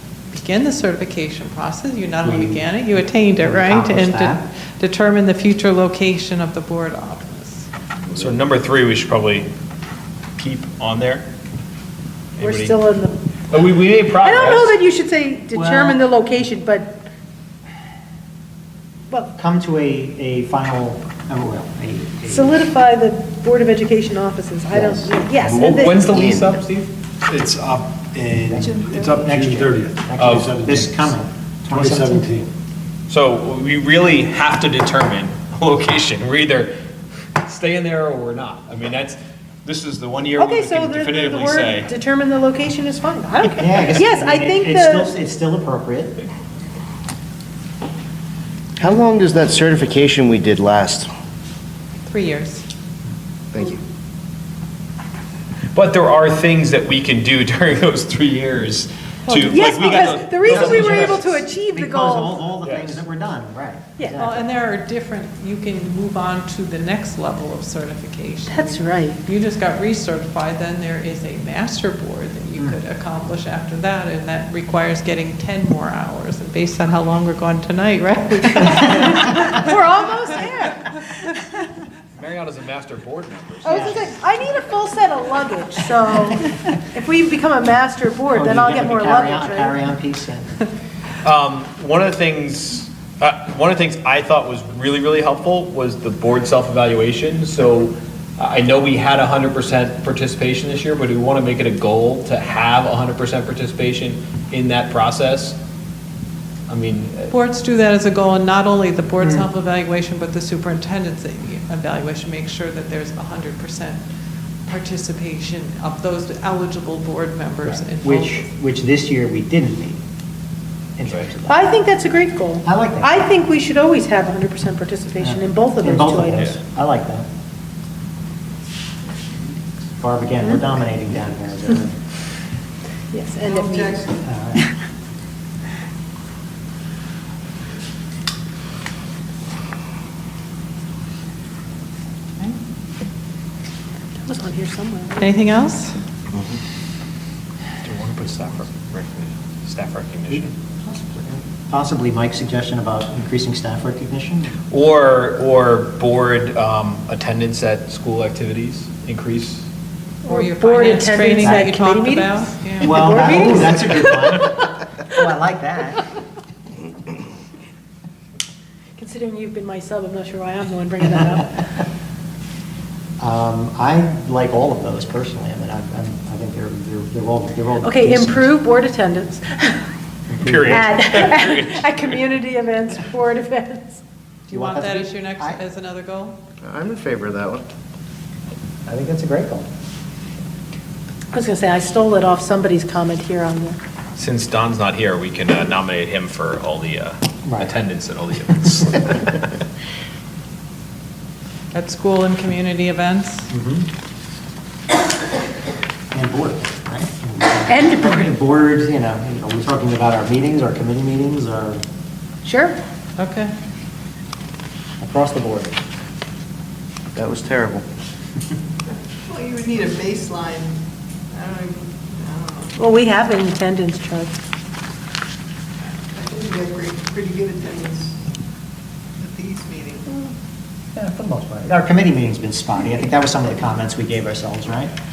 begin the certification process, you not only began it, you attained it, right? Accomplished And de- that. determine the future location of the board office. So number three, we should probably keep on there. We're Anybody- still in the, Oh, We, we made I progress. don't know that you should say determine the location, but, well, Come to a, a final, oh, well, a- a- solidify the Board of Education offices. I don't, yes. and Wh- When's the then- lease up, Steve? It's up in, it's up Next next year. June 30th. Of Actually, this coming, 2017. So we really have to determine a location. We're either staying there or we're not. I mean, that's, this is the one year we Okay, so can the- the the definitively word say. determine the location is fine. I don't care. Yeah, guess- Yes, I mean, it- think it's still- the, It's still appropriate. How long does that certification we did last? Three years. Thank you. But there are things that we can do during those three years to. like, yes, we got because those- the reason those we were able objectives. to achieve the Because all, goal, all the Yes. things that were done, right. yeah, Well, and there are different, you can move on to the next level of certification. that's right. If you just got recertified, then there is a master board that you Hmm. could accomplish after that, and that requires getting 10 more hours, and based on how long we're gone tonight, right? We're almost there. Marriott is a master board member. I was gonna say, I need a full set of luggage, so if we become a master board, then Or I'll Oh, you get the more carry-on- luggage, right? Carry-on piece and. Um, one of the things, uh, one of the things I thought was really, really helpful was the board self-evaluation. So I know we had hundred percent participation this year, but we want to make it a goal to have hundred percent participation in that process. I mean, uh, Boards do that as a goal, and not only the board Hmm. self-evaluation, but the superintendent's e-, evaluation, make sure that there's 100% participation of those eligible board members. in both. Which, which this year we didn't meet. in terms of that. I think that's a great goal. I like that. I think we should always have 100% participation in both of In those two items. those. I like that. Barb, again, we're dominating down here. Yes, and it means, it was on here somewhere. Anything else? do you want to put staff, rec- staff recognition? Possibly Mike's suggestion about increasing staff recognition? Or, or board, um, attendance at school activities increase? Or your Board finance attendance training at that you talked committee about? meetings? Yeah. Well, board that- ooh, meetings? that's a good one. Oh, I like that. Considering you've been my sub, I'm not sure why I'm the one bringing that up. Um, I like all of those personally. I mean, I, I'm- I think they're, they're they're all, they're all. Okay, decent. improve board attendance Period. at, at community events, board events. Do you want that as your next, I- as another goal? I'm in favor of that one. I think that's a great goal. I was going to say, I stole it off somebody's comment here on the, Since Don's not here, we can uh, nominate him for all the uh, Right. attendance at all the events. At school and community events? And board, right? And board. And board, you know, you know, we're talking about our meetings, our committee meetings, our, sure? Okay. across the board. That was terrible. Well, you would need a baseline. I don't even, I don't know. Well, we have an attendance chart. I think we have pretty- pretty good attendance at these meetings. Yeah, for the most part. Our committee meeting's been spotty. I think that was some of the comments we gave ourselves, right?